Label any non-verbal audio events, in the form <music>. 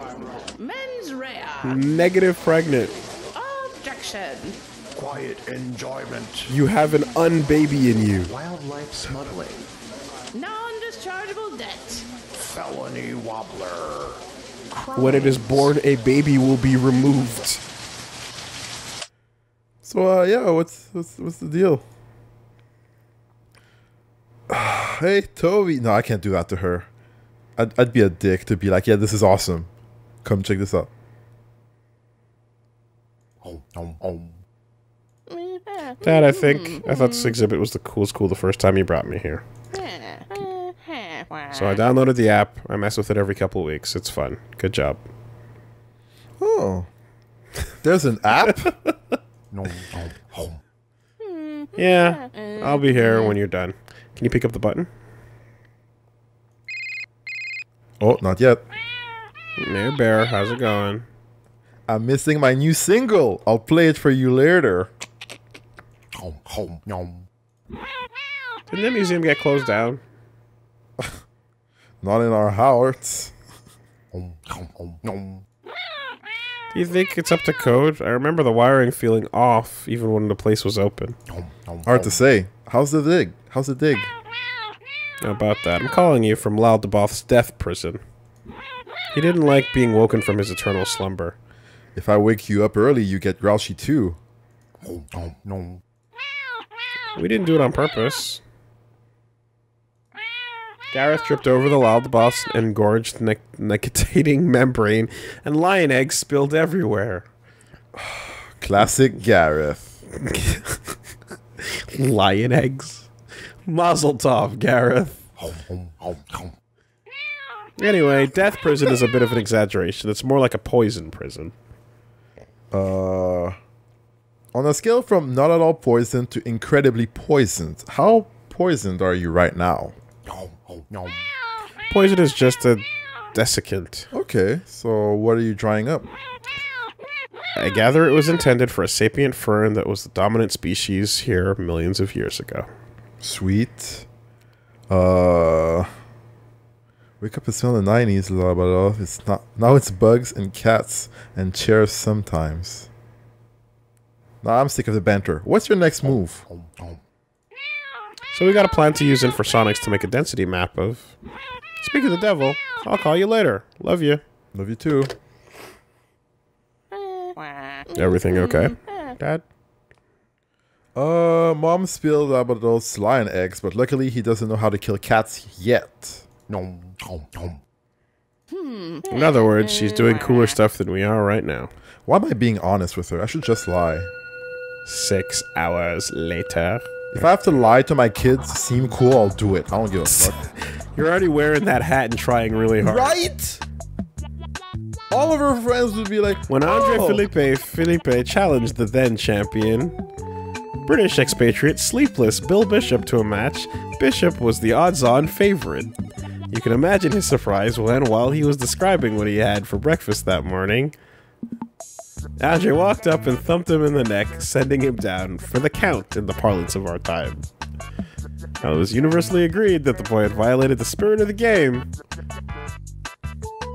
Mens rea. Negative pregnant. Objection. Quiet enjoyment. You have an unbaby in you. Wildlife smuggling. Non-dischargeable debt. Felony wobbler. When it is born, a baby will be removed. So uh yeah, what's what's what's the deal? <sighs> hey Toby, no, I can't do that to her. I'd I'd be a dick to be like, yeah, this is awesome. Come check this out. Dad, I think I thought this exhibit was the coolest cool the first time you brought me here. So I downloaded the app. I mess with it every couple of weeks. It's fun. Good job. Oh, there's an app. <laughs> Yeah, I'll be here when you're done. Can you pick up the button? Oh, not yet. Hey, Bear, how's it going? I'm missing my new single. I'll play it for you later. Home, home, yum. Didn't the museum get closed down? <laughs> Not in our hearts. Do you think it's up to code? I remember the wiring feeling off even when the place was open. Hard to say. How's the dig? How's the dig? How about that? I'm calling you from Laldabaoth's death prison. He didn't like being woken from his eternal slumber. If I wake you up early, you get grouchy too. Home, home, yum. We didn't do it on purpose. Gareth tripped over the Laldabaoth's engorged ne- nicotinating <laughs> membrane, and lion eggs spilled everywhere. <sighs> Classic Gareth. <laughs> lion eggs? Mazel tov, Gareth. Anyway, death prison is a bit of an exaggeration. It's more like a poison prison. Uh, on a scale from not at all poisoned to incredibly poisoned, how poisoned are you right now? Home, home, yum. Poison is just a desiccant. Okay, so what are you drying up? I gather it was intended for a sapient fern that was the dominant species here millions of years ago. Sweet. Uh, wake up and smell the nineties, blah blah blah. It's not now. It's bugs and cats and chairs sometimes. Nah, I'm sick of the banter. What's your next move? So we got a plan to use infrasonics to make a density map of. Speak of the devil, I'll call you later. Love you. Love you too. Everything okay, Dad? Uh, mom spilled about those lion eggs, but luckily he doesn't know how to kill cats yet. Yum, home, home. In other words, she's doing cooler stuff than we are right now. Why am I being honest with her? I should just lie. Six hours later. If I have to lie to my kids to seem cool, I'll do it. I don't give a fuck. <laughs> You're already wearing that hat and trying really hard. right? All of her friends would be like, When Andre "Oh." Felipe Felipe challenged the then champion, British expatriate Sleepless Bill Bishop to a match, Bishop was the odds-on favorite. You can imagine his surprise when, while he was describing what he had for breakfast that morning, Andre walked up and thumped him in the neck, sending him down for the count in the parlance of our time. Now, it was universally agreed that the boy had violated the spirit of the game.